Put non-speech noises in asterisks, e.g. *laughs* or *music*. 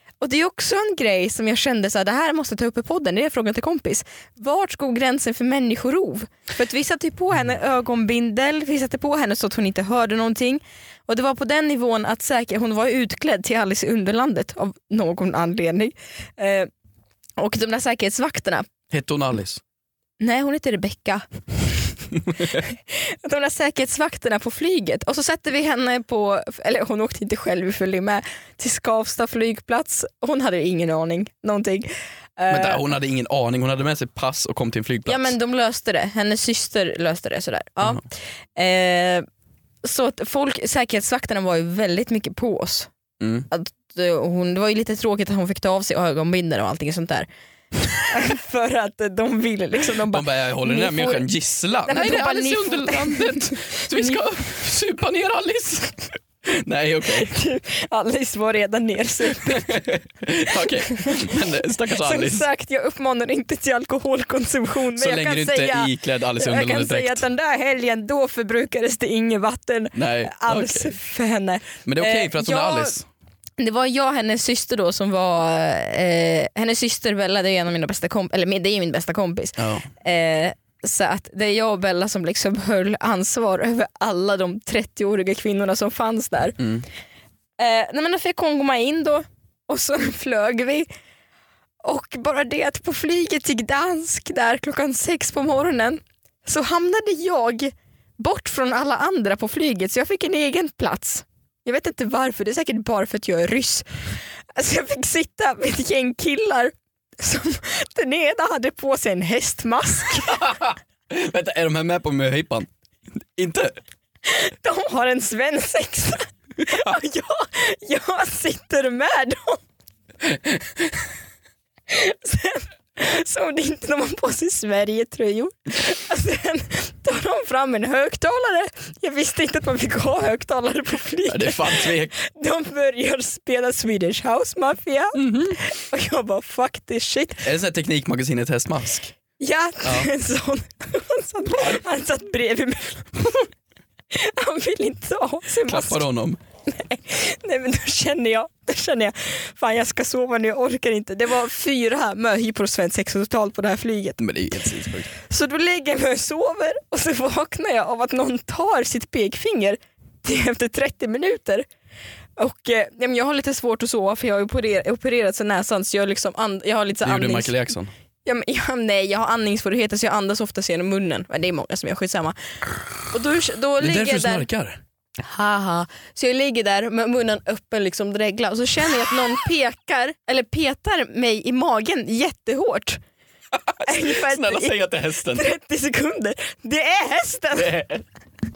Och Det är också en grej som jag kände så här, det här måste jag ta upp i podden, det är frågan till kompis. Vart går gränsen för människorov? För att vi satte ju på henne ögonbindel, vi satte på henne så att hon inte hörde någonting. Och det var på den nivån att säkert, hon var ju utklädd till Alice i Underlandet av någon anledning. Eh, och de där säkerhetsvakterna, Hette hon Alice? nej hon heter Rebecka. de där säkerhetsvakterna på flyget och så sätter vi henne på, eller hon åkte inte själv, vi följde med till Skavsta flygplats. Hon hade ingen aning, någonting. Eh, Vänta, hon hade ingen aning, hon hade med sig pass och kom till en flygplats. Ja men de löste det, hennes syster löste det sådär. Ja. Eh, så att folk, säkerhetsvakterna var ju väldigt mycket på oss. Mm. Att, eh, hon, det var ju lite tråkigt att hon fick ta av sig ögonbindel och allting sånt *laughs* där. För att eh, de ville liksom, de bara, De bara, jag håller den Ni här får- människan gisslan. Nej, men Nej, det de är bara, Alice i ni får- Underlandet. *laughs* Så vi ska supa ner Alice. *laughs* Nej, okej. Alice var redan nersupen. *laughs* Okej. Men eh, stackars Som Alice. sagt, jag uppmanar inte till alkoholkonsumtion men Så jag länge kan du inte säga är iklädd Alice i jag kan Underlandet säga direkt. att den där helgen då förbrukades det inget vatten *laughs* Nej, alls okej. för henne. Men det är okej Eh, för att hon är jag- Alice. Det var jag och hennes syster då som var, eh, hennes syster Bella det är en av mina bästa komp- eller min- det är min bästa kompis. Ja. Eh, så att det är jag och Bella som liksom *laughs* höll ansvar över alla de 30-åriga kvinnorna som fanns där. Mm. Eh, nej men då fick hon komma in då och så *laughs* flög vi. Och bara det att på flyget till Gdansk där klockan sex på morgonen så hamnade jag bort från alla andra på flyget så jag fick en egen plats. Jag vet inte varför, det är säkert bara för att jag är ryss. Alltså jag fick sitta med ett gäng killar som den ena hade på sig en hästmask. *laughs* Vänta, är de här med på möhippan? Inte? De har en svensexa och jag, jag sitter med dem. Sen, så om det inte de har på sig Sverige-tröjor. Sen tar de fram en högtalare. Jag visste inte att man fick ha högtalare på flyg. Ja, det är fan tvek. De börjar spela Mhm. Swedish House Mafia. Och jag bara fuck this shit. Är det sån här Teknikmagasinet Hästmask? Ja, Ja. *laughs* en sån. Han satt, han satt bredvid mig. *laughs* Han vill inte ha av sig Klappar masken. honom. Nej men då känner jag, då känner jag, fan jag ska sova nu, jag orkar inte. Det var fyra möhipor på svensk sexa totalt på det här flyget. Men det är ju helt sinnessjukt. Så då lägger jag mig och sover och så vaknar jag av att någon tar sitt pekfinger till- efter 30 minuter. Och eh, ja, men jag har lite svårt att sova för jag har opererat, opererats i näsan så jag, liksom and, jag har lite så Det här gjorde andnings... Michael Jackson. Ja, men, *laughs* ja, nej, jag har andningssvårigheter så jag andas oftast genom munnen. Men det är många som gör, skitsamma. Och då, då Det är därför ligger du jag där, snarkar. haha. Så jag ligger där med munnen öppen liksom dreglar och så känner jag *laughs* att någon pekar, eller petar mig i magen *laughs* jättehårt. Ungefär Snälla i säg att det är *laughs* hästen. 30 sekunder. Det är hästen!